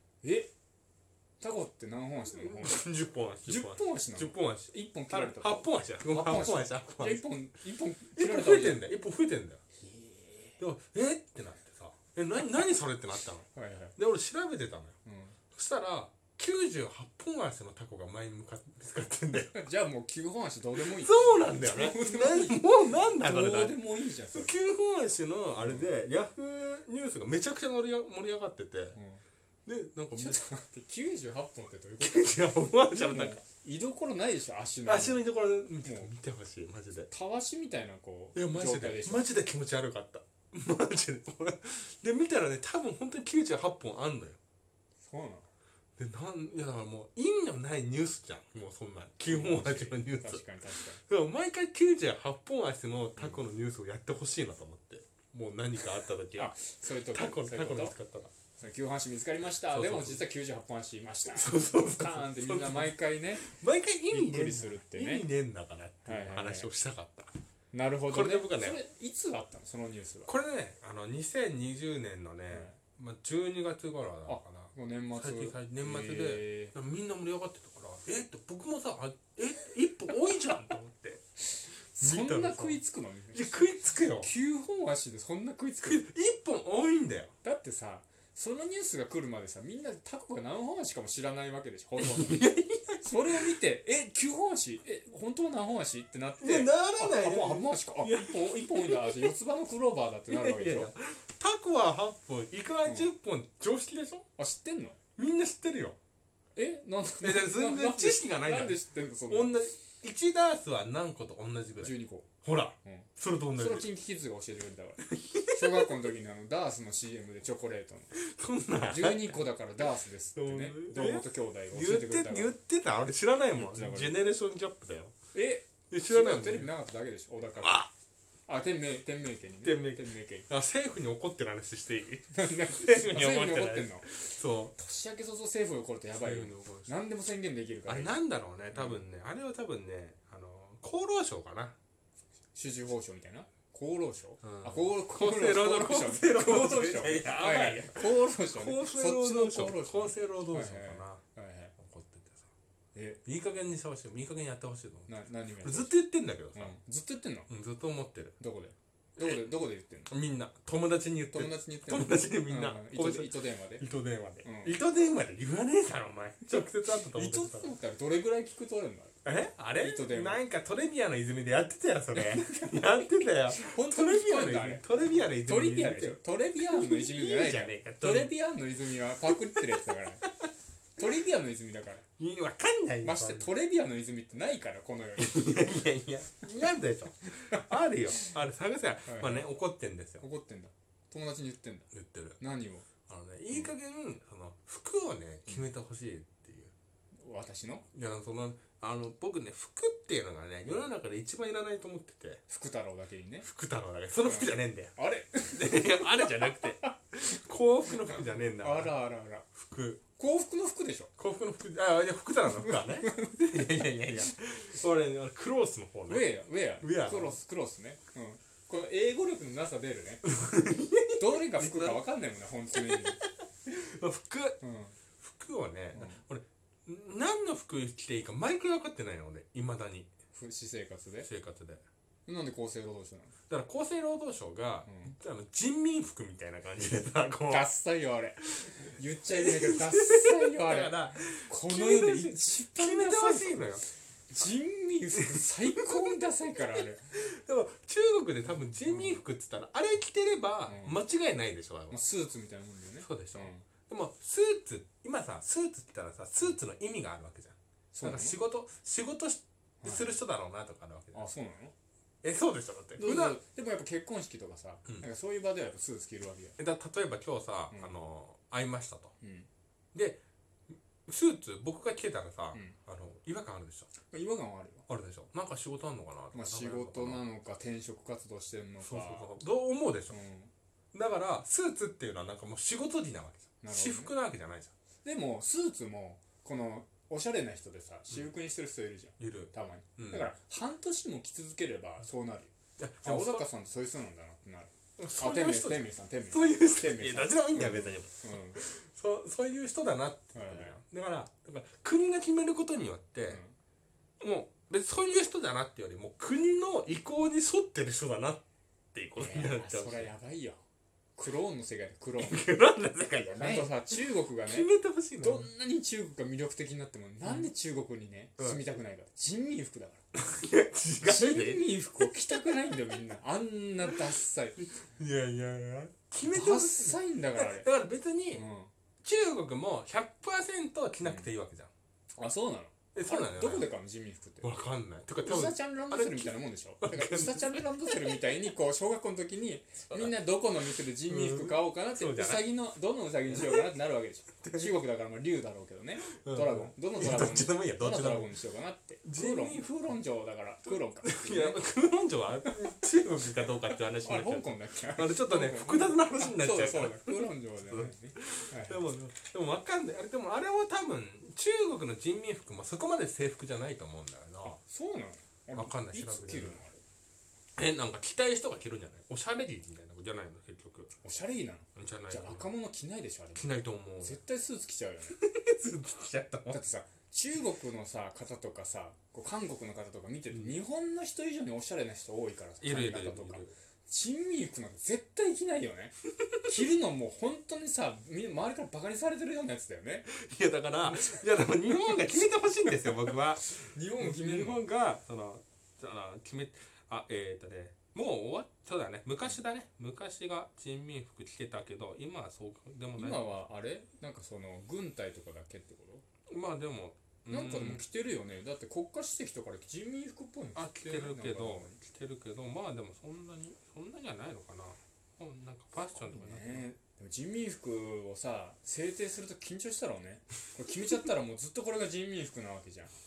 えタコって何本足なの本て10本足10本足なの10本足1本切られた8本足だ8本本足足8本足1本1本一切られ歩た増わえけてんだよ一歩増えてんだよでもえってなってさえな何それってなったのはいはいで俺調べてたのようんそしたら98本足のタコが前に向かって見つかってんだよじゃあもう9本足どうでもいいそうなんだよね なもうなんだこどれうだでもいいじゃんそ9れ、本足のあれでヤフーニュースがめちゃくちゃ盛り上盛り上がっててでなんかちょっと待って98本ってどういうこ98本足とのタもう居所ないでしょ足コの足のところ見て見てほしいマジでたわしみたいなこういやマジ状態でしょマジで気持ち悪かったマジで俺で見たらね多分本当に98本あんのよそうなのでなんいやだからもう意味のないニュースじゃんもうそんな9本足のニュー確スかに確かでも毎回98本足のタコのニュースをやってほしいなと思ってもう何かあった時にあはそれとタコのそうタいうこコのと使ったらその9本足見つかりましたそうそうそうでも実は98本足いましたそうそうそカうーンってみんな毎回ね毎回意味びっくねえりんだするって意ね味ねえんだからってはいはいういはい話をしたかったなるほど、これで僕はねそれいつあったのそのニュースはこれねあの2020年のね、まあ、12月頃なのかなもう年末最近最近年末でへいやみんな盛り上がってたからえっと僕もさあえ一歩多いじゃんと思って ーそんな食いつくのいや食いつくよ9本足でそんな食いつく食い一本多いんだよだってさそのニュースが来るまでさみんなタコが何本足かも知らないわけでしょほとんどそれを見てえ9本足え本当は何本足ってなっていやならないあよあもう半本足かあ1本1本だ四つ葉のクローバーだってなるわけでしょタコは8本イカは10本、常識でしょあ知ってんのみんな知ってるよえなんでえじゃあ全然知識がないんだなんで知ってんのそ同のじ1ダースは何個と同じぐらい12個ほら、うんそれと同じそれをキンキキッズが教えてくれたから小学校の時にあのダースの CM でチョコレートのそんな12個だからダースですって ね堂そうね本兄弟が言教えってくてれたから言ってた俺知らない言もっんてたからジェネレーションジャップだよええ知らないもんテレビなかっただけでしょ小高がああ天明天明家にね天明家天明家に あ政府に怒ってる話していい政に府怒ってないに怒ってんのそ年明け早々政府が怒るとうやばいよ政府に怒る何でも宣言できるかあられなんだろうね多分ね、あれは多分ねあの厚労省かな主従報奨みたいな厚労省うんあ厚労厚生労働厚厚生労労働省厚省労省いやはいはい厚労省ね厚生労働そ省っちの厚労厚生労働省かな、省はいはい怒っててさえいい加減にしてほしいいい加減にやってほしいと思な何がうずっと言ってんだけどさう、んずっと言ってんのうんずっと思ってるどこでどこでどこで言ってんのみんな友達に言ってる友達に言ってんの友達でみんなうこう糸糸電話で糸電話で、うん糸電話で言わねえだろお前直接会ったと思って糸た電話ってどれぐらい聞くとあるんだえあれ糸電話なんかトレビアの泉でやってたよそれやってたよ本当トにレ聞ビこアえのんだあれ泉トレビアの泉トリビアンでしょトレビアンの泉じゃないいいじじゃゃんねえかトレビアンの泉はパクってるやつだからトリビアンの泉だからいいわかんないよましてトレビアンの泉ってないからこの 世にいやいやいやいやんだよあるよある探せよ、いまあね怒ってんですよ怒ってんだ友達に言ってんだ言ってる何をあのねいい加減その服をね決めてほしいっていう私のいやそのあの僕ね服っていうのがね世の中で一番いらないと思ってて福太郎だけにね服だろだからその服じゃねえんだよあれ いやあれじゃなくて幸福の服じゃねえんあだらかあららあら服幸福の服でしょ幸福の服あいや服だろの服はねいやいやいやいや俺ねクロースの方ウねェアウェアウェアクロスクロスねうんこの英語力のなさ出る ねどれが服か分かんないもんね本当にまあ服うん服をね、う俺ん何の服着ていいか毎回分かってないの俺いまだにふ私生活で生活でなんで厚生労働省なのだから厚生労働省が、うんあの人民服みたいな感じで さこうダッだサいよあれ言っちゃいけないけどダッサいよあれからこの世で一決番めダてサほいしいのよ人民服最高にダサいからあれでも中国で多分人民服っつったらあれ着てればうん間違いないでしょ、多分まあスーツみたいなもんだよねそうでしょ、うんでもスーツ今さスーツって言ったらさスーツの意味があるわけじゃんそうななんのか仕事仕事しはいする人だろうなとかあるわけじゃん、あそうなのえそうでしょだってどう普ぞ段でもやっぱ結婚式とかさ、うんなんかそういう場ではやっぱスーツ着るわけや、えだ例えば今日さ、うんあの会いましたとうんでスーツ僕が着てたらさ、うんあの違和感あるでしょまあ、違和感はあるよ、あるでしょなんか仕事あんのかなとかまあ、仕事なのか転職活動してんのかそうそうそうどう思うでしょ、うんだからスーツっていうのはなんかもう仕事着なわけじゃん、なるほどね私服なわけじゃないじでもスーツもこのおしゃれな人でさ私服にしてる人いるじゃん、ゃんいるたまに、うんだから半年も着続ければそうなるよ、いやあ小そ高さんってそういう人なんだなってなるそあう天いう明人天明さん天明そういう人天明いやさんどっちでもいいんだよ別にうんそそういう人だなって、はいはいだからだから国が決めることによって、もう別にそういう人だなっていうよりも国の意向に沿ってる人だなっていうことにいなっやちゃうそりゃやばいよクローンの世界でクローンちなんだ世界じゃゃんとさ中国がね決めてほしいな どんなに中国が魅力的になってもなんで中国にねうん住みたくないか人民服だからいや違人うで民服を着たくないんだよみんなあんなダッサ いいやいやいや決めてダほッしいサいんだかだらあか れら別にう中国も100%着なくていいわけじゃん、んあそうなのえそうなのよ、ね、どこで買うの人民服ってわかんないてか多ウサ分ちゃんランドセルみたいなもんでしょだからウサちゃんランドセルみたいにこう小学校の時にみんなどこの店で人民服買おうかなってうんそうウじゃないサギのどのウサギにしようかなってなるわけでしょ中国だからまあ竜だろうけどねうんドラゴンどのドラゴどンっちでもいいやどどっのちドでラもゴンにしようかなってク人ーロン民クーロン城だからクーロンかいや空論上は中国かどうかって話にあなれっち香ゃ港うだっけあれちょっとね複雑な話になっちゃうそうだそからうだクーロン城だよねでもでもわかんないあれでもあれは多分中国の人民服もそこまで制服じゃないと思うんだよあなそうなのあれわかんないいつ着るのあれえなんか着たい人が着るんじゃないおしゃれ着みたいなことじゃないの結局おしゃれ着なのじゃないじゃあ若者着ないでしょあれ着ないと思 う絶対スーツ着ちゃうよね着ちゃったもんだってさ中国のさ方とかさこう韓国の方とか見てると日本の人以上におしゃれな人多いからさいるいるいる髪い型るとか人民服なんか絶対着ないよ ね着るのもう本当にさみ周りからバカにされてるようなやつだよねいやだから いやでも日本が決めてほしいんですよ僕は日日本がそのその決めあえっ、とねもう終わっそうだね昔だね昔が人民服着てたけど今はそうでもない今はあれなんかその軍隊とかだけってこまあでもとなんかでもう着てるよねだって国家主席とかで人民服っぽいのあ着てるけなんどか着てるけどまあでもそんなにそんなにはないのかなもうなんかファッションとかなねでも人民服をさ制定すると緊張したろうねこれ決めちゃったらもうずっとこれが人民服なわけじゃん